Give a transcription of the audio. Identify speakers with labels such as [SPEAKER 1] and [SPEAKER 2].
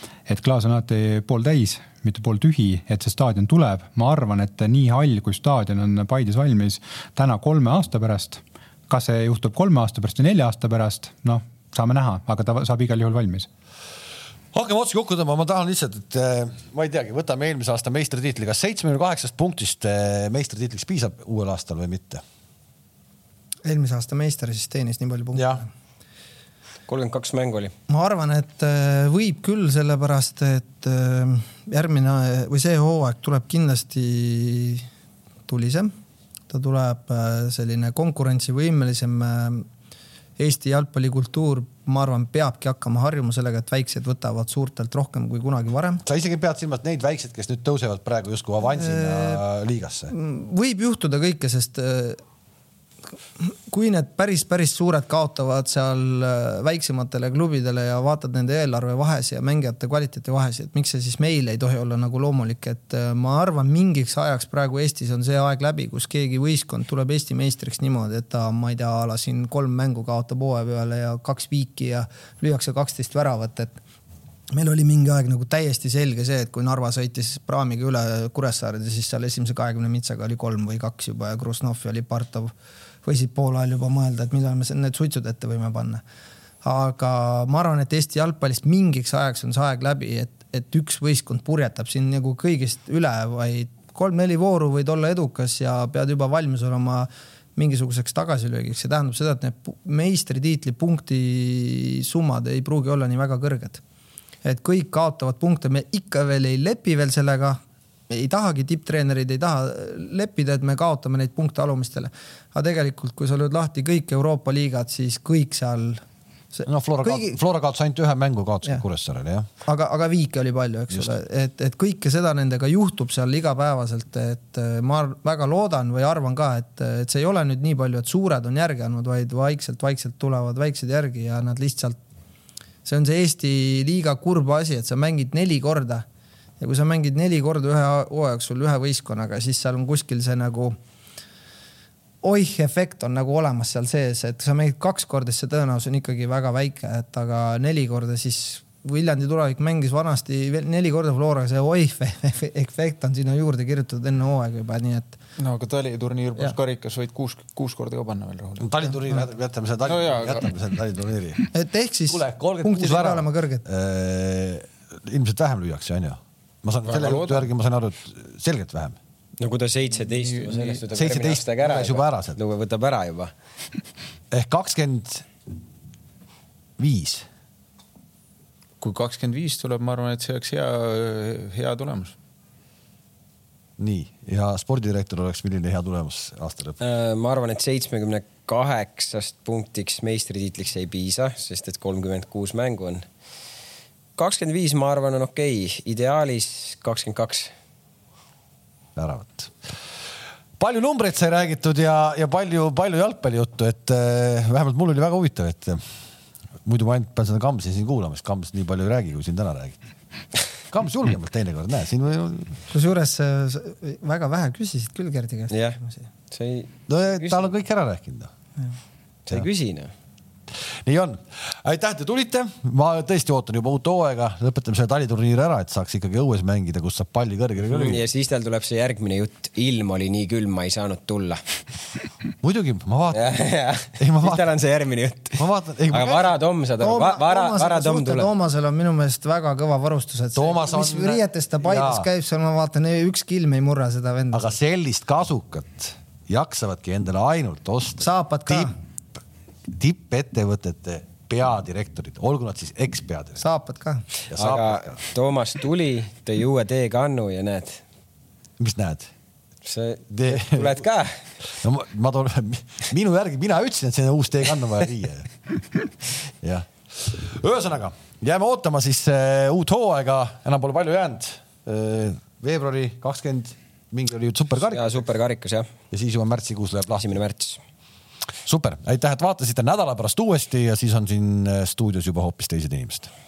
[SPEAKER 1] et klaas on alati pooltäis mitte pooltühi, et see staadion tuleb. ma arvan, et nii hall kui staadion on Paides valmis täna kolme aasta pärast. kas see juhtub kolme aasta pärast või nelja aasta pärast, noh saame näha, aga ta saab igal juhul valmis
[SPEAKER 2] hakkame otsa kokku tõmbama, ma tahan lihtsalt, et eh, ma ei teagi, võtame eelmise aasta meistritiitli, kas seitsmekümne kaheksast punktist eh, meistritiitliks piisab uuel aastal või mitte?
[SPEAKER 3] eelmise aasta meister siis teenis nii palju punkte?
[SPEAKER 4] kolmkümmend kaks mängu oli.
[SPEAKER 3] ma arvan, et eh, võib küll, sellepärast et järgmine või see hooaeg tuleb kindlasti tulisem. ta tuleb selline konkurentsivõimelisem Eesti jalgpallikultuur, ma arvan, peabki hakkama harjuma sellega, et väiksed võtavad suurtelt rohkem kui kunagi varem.
[SPEAKER 2] sa isegi pead silmas neid väikseid, kes nüüd tõusevad praegu justkui avansina äh, liigasse?
[SPEAKER 3] võib juhtuda kõike, sest äh, kui need päris, päris suured kaotavad seal äh, väiksematele klubidele ja vaatad nende eelarve vahes ja mängijate kvaliteeti vahes, et miks see siis meil ei tohi olla nagu loomulik, et äh, ma arvan, mingiks ajaks praegu Eestis on see aeg läbi, kus keegi võistkond tuleb Eesti meistriks niimoodi, et ta, ma ei tea, a la siin kolm mängu kaotab hooaja peale ja kaks viiki ja lüüakse kaksteist väravat, et meil oli mingi aeg nagu täiesti selge see, et kui Narva sõitis praamiga üle Kuressaarde, siis seal esimese kahekümne mitsaga oli kolm või kaks juba ja Krusnov ja Lipartov võisid pool ajal juba mõelda, et millal me need suitsud ette võime panna. aga ma arvan, et Eesti jalgpallist mingiks ajaks on see aeg läbi, et, et üks võistkond purjetab siin nagu kõigist üle, vaid kolm-neli vooru võid olla edukas ja pead juba valmis olema mingisuguseks tagasilöögiks, see tähendab seda, et need meistritiitli punktisummad ei pruugi olla nii väga kõrged. et kõik kaotavad punkte, me ikka veel ei lepi veel sellega, ei tahagi tipptreenerid ei taha leppida, et me kaotame neid punkte alumistele. aga tegelikult, kui sa lööd lahti kõik Euroopa liigad, siis kõik seal see-
[SPEAKER 2] no Flora
[SPEAKER 3] kõigi-
[SPEAKER 2] kõigi..., Flora kaotas ainult ühe mängu, kaotas
[SPEAKER 3] Jah.
[SPEAKER 2] Kuressaarele jah
[SPEAKER 3] aga, aga viike oli palju, eks
[SPEAKER 2] Just.
[SPEAKER 3] ole, et, et kõike seda nendega juhtub seal igapäevaselt, et eh, ma väga loodan või arvan ka, et, et see ei ole nüüd nii palju, et suured on järgi andnud, vaid vaikselt-vaikselt tulevad väiksed järgi ja nad lihtsalt. see on see Eesti liiga kurb asi, et sa mängid neli korda ja kui sa mängid neli korda ühe hooaja jooksul ühe võistkonnaga, siis seal on kuskil see nagu oih efekt on nagu olemas seal sees, et sa mängid kaks korda, siis see tõenäosus on ikkagi väga väike, et aga neli korda siis Viljandi tulevik mängis vanasti veel neli korda Floraga, see oih efekt on sinna juurde kirjutatud enne hooaega juba, nii et
[SPEAKER 5] no aga taliturniir pluss karikas võid kuus, kuus korda ka panna veel rahule.
[SPEAKER 2] taliturniiri jätame selle
[SPEAKER 5] No
[SPEAKER 2] tali-,
[SPEAKER 5] aga-
[SPEAKER 2] jätame selle taliturniiri
[SPEAKER 3] et ehk siis
[SPEAKER 2] kolmkümmend
[SPEAKER 3] punktid
[SPEAKER 2] kuus
[SPEAKER 3] ei pea
[SPEAKER 2] väravat
[SPEAKER 3] olema kõrged.
[SPEAKER 2] ilmselt vähem lüüakse onju ma saan
[SPEAKER 5] Väga
[SPEAKER 2] selle jutu järgi ma sain aru et selgelt vähem
[SPEAKER 4] no kui ta seitseteist sellest võtab
[SPEAKER 2] 17
[SPEAKER 4] järgmine aastaga ära
[SPEAKER 2] läks juba ära sealt.
[SPEAKER 4] no võtab ära juba.
[SPEAKER 2] ehk kakskümmend viis
[SPEAKER 5] kui kakskümmend viis tuleb, ma arvan, et see oleks hea, hea tulemus.
[SPEAKER 2] nii ja spordidirektor oleks milline hea tulemus aasta lõpus
[SPEAKER 4] Äh, ma arvan, et seitsmekümne kaheksast punktiks meistritiitliks ei piisa, sest et kolmkümmend kuus mängu on. Kakskümmend viis, ma arvan, on okei okay., ideaalis kakskümmend kaks.
[SPEAKER 2] väravat palju numbreid sai räägitud ja, ja palju, palju jalgpallijuttu, et äh, vähemalt mul oli väga huvitav, et äh, muidu ma ainult pean seda Kamsi siin kuulama, sest Kams nii palju ei räägi, kui siin täna räägib. Kams julgemalt teinekord, näe siin või...
[SPEAKER 3] kusjuures sa väga vähe küsisid küll Gerdi käest küsimusi.,
[SPEAKER 4] sa ei,
[SPEAKER 2] no tal on kõik ära rääkinud. noh.
[SPEAKER 4] sa ei küsi noh.
[SPEAKER 2] Nii on, aitäh, te tulite, ma tõesti ootan juba uut hooaega, lõpetame selle taliturniiri ära, et saaks ikkagi õues mängida, kus saab palli kõrgele
[SPEAKER 4] ja
[SPEAKER 2] lüüa.
[SPEAKER 4] siis tal tuleb see järgmine jutt, ilm oli nii külm, ma ei saanud tulla.
[SPEAKER 2] muidugi, ma vaatan, Ei, ma vaatan-
[SPEAKER 4] tal on see järgmine jutt.
[SPEAKER 2] ma vaatan, ei
[SPEAKER 4] aga Vara Tom saad aru, Vara, Vara Tom tuleb.
[SPEAKER 3] Toomasel on minu meelest väga kõva varustus, et
[SPEAKER 2] Toomas
[SPEAKER 3] see, mis
[SPEAKER 2] on-
[SPEAKER 3] riietes ta Paides käib, seal ma vaatan, ükski ilm ei murra seda venda.
[SPEAKER 2] aga sellist kasukat jaksavadki endale ainult osta.
[SPEAKER 3] Saapad ka.
[SPEAKER 2] tipp, tippettevõtete peadirektorid, olgu nad siis ekspeadirektorid
[SPEAKER 3] saapad ka.
[SPEAKER 4] aga. Toomas tuli, tõi uue teekannu ja näed,
[SPEAKER 2] mis näed?
[SPEAKER 4] sa
[SPEAKER 2] Tee-
[SPEAKER 4] tuled ka.
[SPEAKER 2] no ma, ma toon, minu järgi, mina ütlesin, et selline uus teekann on vaja viia. jah, ühesõnaga jääme ootama siis äh, uut hooaega, enam pole palju jäänud äh,. veebruari kakskümmend, mingi oli
[SPEAKER 4] ja
[SPEAKER 2] superkarikas
[SPEAKER 4] superkarikas jah,
[SPEAKER 2] ja siis juba märtsikuus läheb lahti.
[SPEAKER 4] esimene märts.
[SPEAKER 2] super, aitäh, et vaatasite nädala pärast uuesti ja siis on siin äh, stuudios juba hoopis teised inimesed